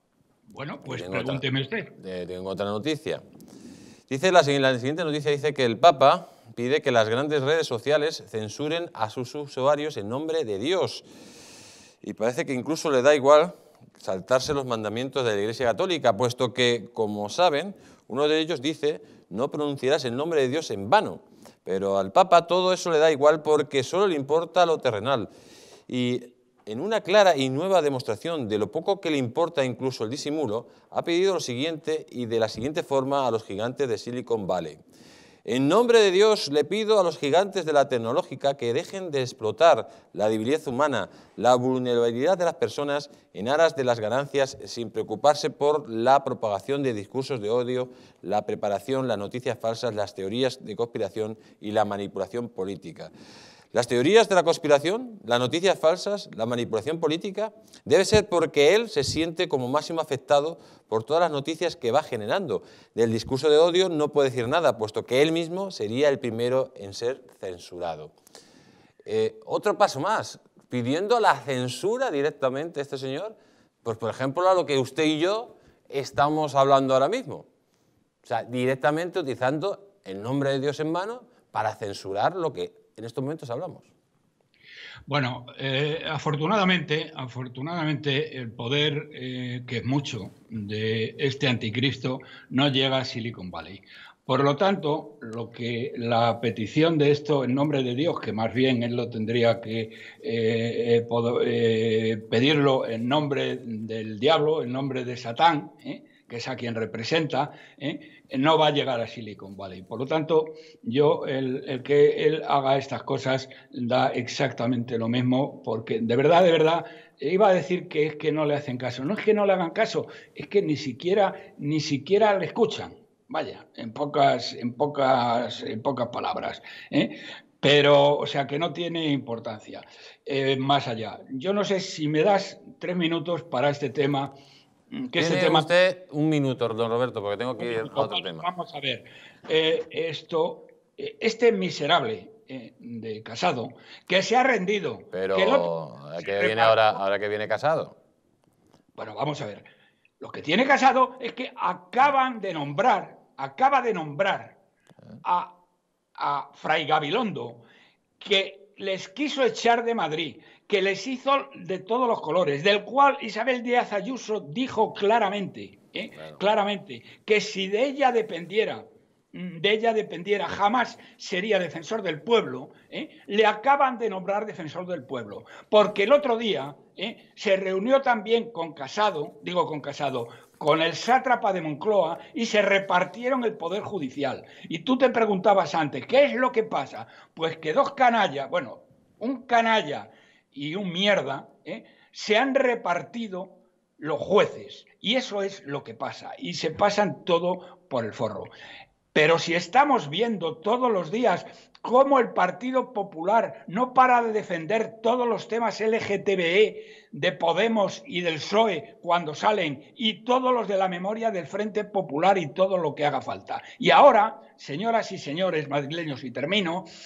Bueno, pues Tengo otra. pregúnteme usted. Eh, tengo otra noticia. Dice la, la siguiente noticia dice que el Papa pide que las grandes redes sociales censuren a sus usuarios en nombre de Dios. Y parece que incluso le da igual saltarse los mandamientos de la Iglesia Católica, puesto que, como saben, uno de ellos dice, no pronunciarás el nombre de Dios en vano. Pero al Papa todo eso le da igual porque solo le importa lo terrenal. Y en una clara y nueva demostración de lo poco que le importa incluso el disimulo, ha pedido lo siguiente y de la siguiente forma a los gigantes de Silicon Valley. En nombre de Dios le pido a los gigantes de la tecnológica que dejen de explotar la debilidad humana, la vulnerabilidad de las personas en aras de las ganancias sin preocuparse por la propagación de discursos de odio, la preparación, las noticias falsas, las teorías de conspiración y la manipulación política. Las teorías de la conspiración, las noticias falsas, la manipulación política, debe ser porque él se siente como máximo afectado por todas las noticias que va generando. Del discurso de odio no puede decir nada, puesto que él mismo sería el primero en ser censurado. Eh, otro paso más, pidiendo la censura directamente a este señor, pues por ejemplo a lo que usted y yo estamos hablando ahora mismo. O sea, directamente utilizando el nombre de Dios en mano para censurar lo que en estos momentos hablamos. Bueno, eh, afortunadamente, afortunadamente el poder, eh, que es mucho, de este anticristo no llega a Silicon Valley. Por lo tanto, lo que la petición de esto en nombre de Dios, que más bien él lo tendría que eh, pedirlo en nombre del diablo, en nombre de Satán, que es a quien representa, no va a llegar a Silicon Valley. Por lo tanto, yo, el, el, que él haga estas cosas da exactamente lo mismo, porque de verdad, de verdad, iba a decir que es que no le hacen caso. No es que no le hagan caso, es que ni siquiera, ni siquiera le escuchan. Vaya, en pocas, en pocas, en pocas palabras. ¿eh? Pero, o sea, que no tiene importancia. Eh, más allá. Yo no sé si me das tres minutos para este tema. Que Tiene tema... usted un minuto, don Roberto, porque tengo que ir a otro tema. Vamos a ver. Eh, esto, este miserable eh, de Casado, que se ha rendido. Pero, que ¿a qué viene ahora, ahora que viene Casado? Bueno, vamos a ver. Lo que tiene Casado es que acaban de nombrar, acaba de nombrar a, a Fray Gabilondo, que les quiso echar de Madrid, que les hizo de todos los colores, del cual Isabel Díaz Ayuso dijo claramente, ¿eh? claro. claramente, que si de ella dependiera, de ella dependiera, jamás sería defensor del pueblo, ¿eh? le acaban de nombrar defensor del pueblo. Porque el otro día ¿eh? se reunió también con Casado, digo con Casado, con el sátrapa de Moncloa y se repartieron el poder judicial. Y tú te preguntabas antes, ¿qué es lo que pasa? Pues que dos canallas, bueno, un canalla y un mierda, ¿eh? se han repartido los jueces. Y eso es lo que pasa. Y se pasan todo por el forro. Pero si estamos viendo todos los días cómo el Partido Popular no para de defender todos los temas LGTBE de Podemos y del PSOE cuando salen y todos los de la memoria del Frente Popular y todo lo que haga falta. Y ahora, señoras y señores madrileños, y termino,